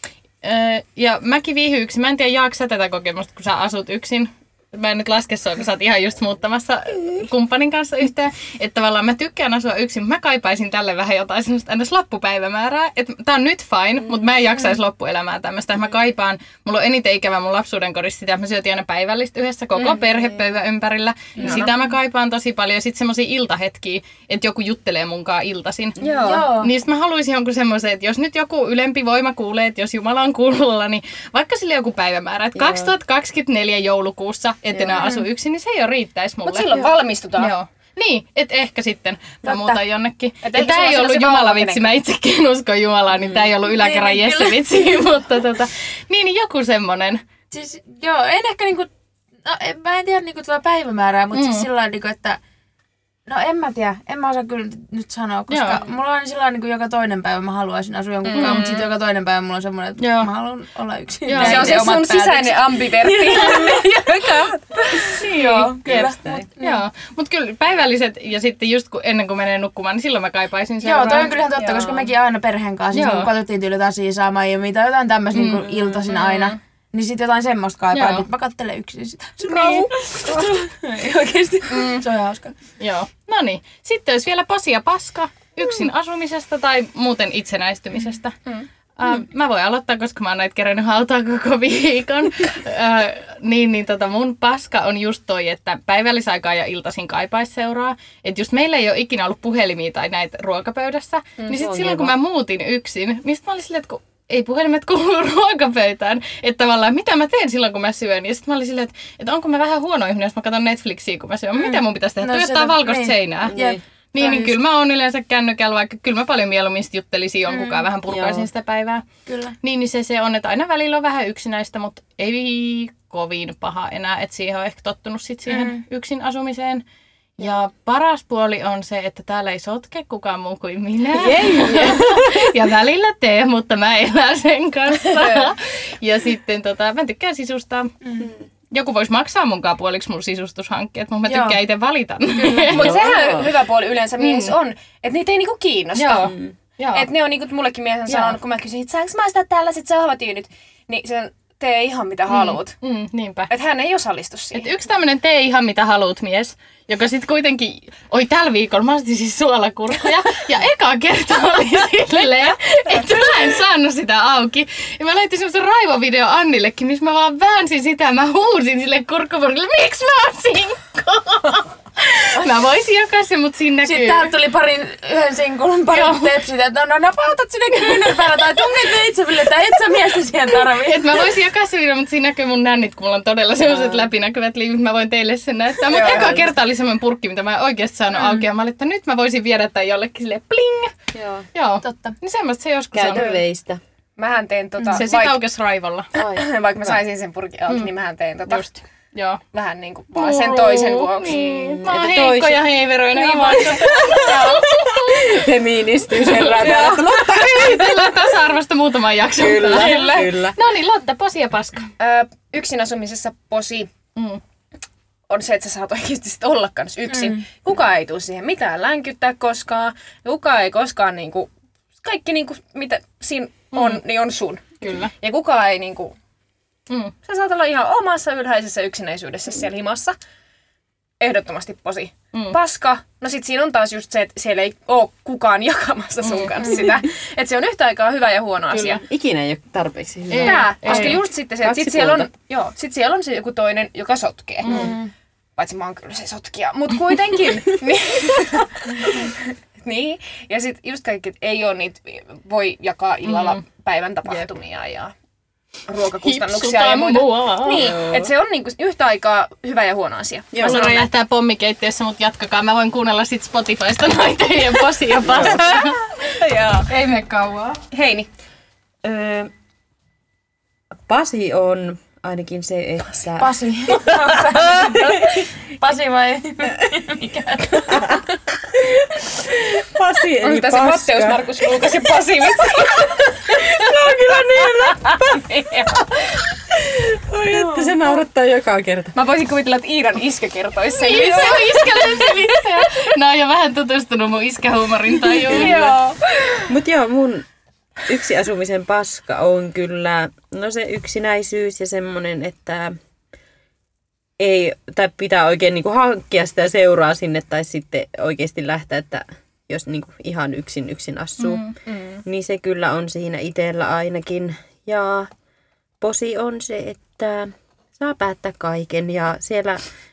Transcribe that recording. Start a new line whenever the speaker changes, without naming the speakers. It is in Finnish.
Öö, ja mäkin viihy yksin. Mä en tiedä, jaaksa sä tätä kokemusta, kun sä asut yksin. Mä en nyt laske sua, kun sä oot ihan just muuttamassa kumppanin kanssa yhteen. Että tavallaan mä tykkään asua yksin, mutta mä kaipaisin tälle vähän jotain semmoista ns. loppupäivämäärää. Että tää on nyt fine, mutta mä en jaksaisi loppuelämää tämmöistä. Mä kaipaan, mulla on eniten ikävä mun lapsuuden kodissa sitä, että mä syötiin aina päivällistä yhdessä koko mm. perhepöydän ympärillä. Niin sitä mä kaipaan tosi paljon. Ja sit semmosia iltahetkiä, että joku juttelee munkaan iltasin.
Joo.
Niin sit mä haluaisin jonkun semmoisen, että jos nyt joku ylempi voima kuulee, että jos Jumala on kuulolla, niin vaikka sille joku päivämäärä, että 2024 joulukuussa, että enää asu yksin, niin se jo riittäisi mulle.
Mutta silloin valmistutaan.
Joo. Niin, et ehkä sitten mä muutan jonnekin.
Et
Et
ehkä
tämä
sulla
ei
on
ollut
sellaisia
jumalavitsi,
vauvakenenkään.
mä itsekin en usko Jumalaa, niin tämä ei ollut yläkerran
Niin, niin,
Jesse
kyllä.
vitsi, mutta tota, niin niin joku semmonen.
Siis joo, en ehkä niinku, no en, mä en tiedä niinku tuota päivämäärää, mutta mm. siis sillä lailla niinku, että No en mä tiedä, en mä osaa kyllä nyt sanoa, koska
Joo.
joo. mulla on sillä lailla niinku joka toinen päivä mä haluaisin asua jonkun kanssa, mutta sitten joka toinen päivä mulla on semmoinen, että
Joo.
mä haluan olla yksin.
Joo.
tehdä
Se on
ne
se
omat
sun
päätökset.
sisäinen ambivertti.
Niin, joo,
kyllä.
Joo, mutta kyllä päivälliset ja sitten just kun, ennen kuin menee nukkumaan, niin silloin mä kaipaisin
Joo,
seuraavan.
toi on kyllähän totta, koska mekin aina perheen kanssa, siis
Joo.
niinku katsottiin tyyli jotain siisaamia ja mitä jotain tämmöistä niinku iltaisin aina. Niin sitten jotain semmoista kaipaa,
Joo.
että nyt mä kattelen yksin sitä. Rau. Ei oikeesti. Se on hauska.
Joo, no niin. Sitten olisi vielä posi ja paska yksin asumisesta tai muuten itsenäistymisestä. Mm. Uh, mä voin aloittaa, koska mä oon näitä kerännyt hautaa koko viikon. uh, niin, niin tota mun paska on just toi, että päivällisaikaa ja iltaisin kaipaisi seuraa. Että just meillä ei ole ikinä ollut puhelimia tai näitä ruokapöydässä. Mm, niin sit silloin, kun mä muutin yksin, niin sit mä olin silleen, että kun ei puhelimet kuulu ruokapöytään. Että tavallaan, mitä mä teen silloin, kun mä syön. Ja sitten mä olin silleen, että, että onko mä vähän huono ihminen, jos mä katson Netflixiä, kun mä syön. Mitä mun pitäisi tehdä?
No,
No, Tuijottaa
se-
valkoista
niin.
seinää.
Jep.
Niin, niin
Just.
kyllä mä oon yleensä kännykällä, vaikka kyllä mä paljon mieluummin sit juttelisin
Mm,
jonkun kanssa, vähän purkaisin
joo.
sitä päivää.
Kyllä.
Niin, niin se, se on, että aina välillä on vähän yksinäistä, mutta ei kovin paha enää, että siihen on ehkä tottunut sit siihen mm. yksin asumiseen. Ja paras puoli on se, että täällä ei sotke kukaan muu kuin minä. ja välillä tee, mutta mä elän sen kanssa. ja sitten tota, mä tykkään sisustaa. Mm. Joku voisi maksaa munkaan puoliksi mun sisustushankkeet, mutta mä
Joo.
tykkään itse valita. ne.
Mutta
Joo.
sehän hyvä puoli yleensä miehissä on, että niitä ei niinku kiinnosta.
Mm. Joo. Joo.
Et ne on niinku mullekin mies on sanonut, kun mä kysyin, että saanko mä sitä tällaiset sohvatyynyt, niin se on, tee ihan mitä haluat.
Mm, niinpä.
Että hän ei osallistu siihen.
Et yksi tämmönen tee ihan mitä haluut mies, joka sitten kuitenkin, oi tällä viikolla mä ostin siis suolakurkkuja ja eka kerta oli silleen, että mä en saanut sitä auki. Ja mä lähetin semmoisen raivovideo Annillekin, missä mä vaan väänsin sitä mä huusin sille kurkkupurkille, miksi mä oon sinkku? Mä voisin jakaa sen, mut siinä näkyy.
Sitten täältä tuli parin, yhden sinkulun parin tepsit, että no, no napautat sinne kyynärpäällä tai tunnet itseville, että et sä miestä siihen tarvii.
Et mä voisin jakaa se video, mutta siinä näkyy mun nännit, kun mulla on todella sellaiset läpinäkyvät liivit. Mä voin teille sen näyttää. Mutta eka kerta oli semmoinen purkki, mitä mä en oikeasti saanut mm. auki. Ja mä olin, että nyt mä voisin viedä tämän jollekin silleen pling.
Joo.
Joo.
Totta.
Niin semmoista se joskus
Käytä
on.
veistä.
Mähän teen tota,
Se sit
vaikka,
aukesi raivolla.
Ai.
vaikka mä saisin sen purkin auki, niin mähän teen tota.
Mm. Just. Joo.
Vähän niinku vaan sen toisen vuoksi.
Niin. Mä oon
Että
heikko
toisen-
ja heiveröinen. Niin,
Niin,
mä
vaan-
Feministyys herää täällä. Lotta,
oon tasa-arvosta muutama jakso.
Kyllä, kyllä.
No niin, Lotta, posi ja paska.
Ö, yksin asumisessa posi.
Mm.
on se, että sä saat oikeasti sit olla kans yksin. Mm. Kuka ei tule siihen mitään länkyttää koskaan. Kuka ei koskaan niinku, kaikki niinku, mitä siinä on,
Mm.
niin on sun.
Kyllä.
Ja kuka ei niinku,
Mm.
sä saat olla ihan omassa ylhäisessä yksinäisyydessä siellä himassa. Ehdottomasti posi.
Mm.
Paska, no sit siinä on taas just se, että siellä ei oo kukaan jakamassa sun kanssa sitä. Että se on yhtä aikaa hyvä ja huono asia.
Ikinä ei ole tarpeeksi hyvä.
Ei.
Tää,
Ei.
koska just sitten se, että
Kaksi
sit siellä, on,
puolta.
joo, sit siellä on se joku toinen, joka sotkee. Mm. Paitsi mä oon kyllä se sotkija, mut kuitenkin. niin. niin. Ja sit just kaikki, että ei oo niitä, voi jakaa illalla mm. päivän tapahtumia ja ruokakustannuksia ja
Hipsuta
muita.
mua.
Niin, että se on niinku yhtä aikaa hyvä ja huono asia.
Joo.
Mulla räjähtää pommikeittiössä, mutta jatkakaa. Mä voin kuunnella sit Spotifysta noin teidän posia paskaa.
Ei me kauaa.
Heini.
Öö, Pasi on ainakin se, että...
Pasi. Pasi vai?
Pasi
Onko tässä Matteus, Markus, Luukas ja Pasi?
Oi, että se naurattaa joka kerta.
Mä voisin kuvitella, että Iidan iskä kertoisi sen.
Niin, se on iskäläisen vitseä. Mä oon jo vähän tutustunut mun iskähuumorin tajuun.
Joo.
Mut joo, mun yksi asumisen paska on kyllä, no se yksinäisyys ja semmonen, että ei, tai pitää oikein niinku hankkia sitä seuraa sinne tai sitten oikeasti lähteä, että jos niinku ihan yksin yksin asuu, mm, mm. niin se kyllä on siinä itsellä ainakin. Ja posi on se, että saa päättää kaiken ja siellä...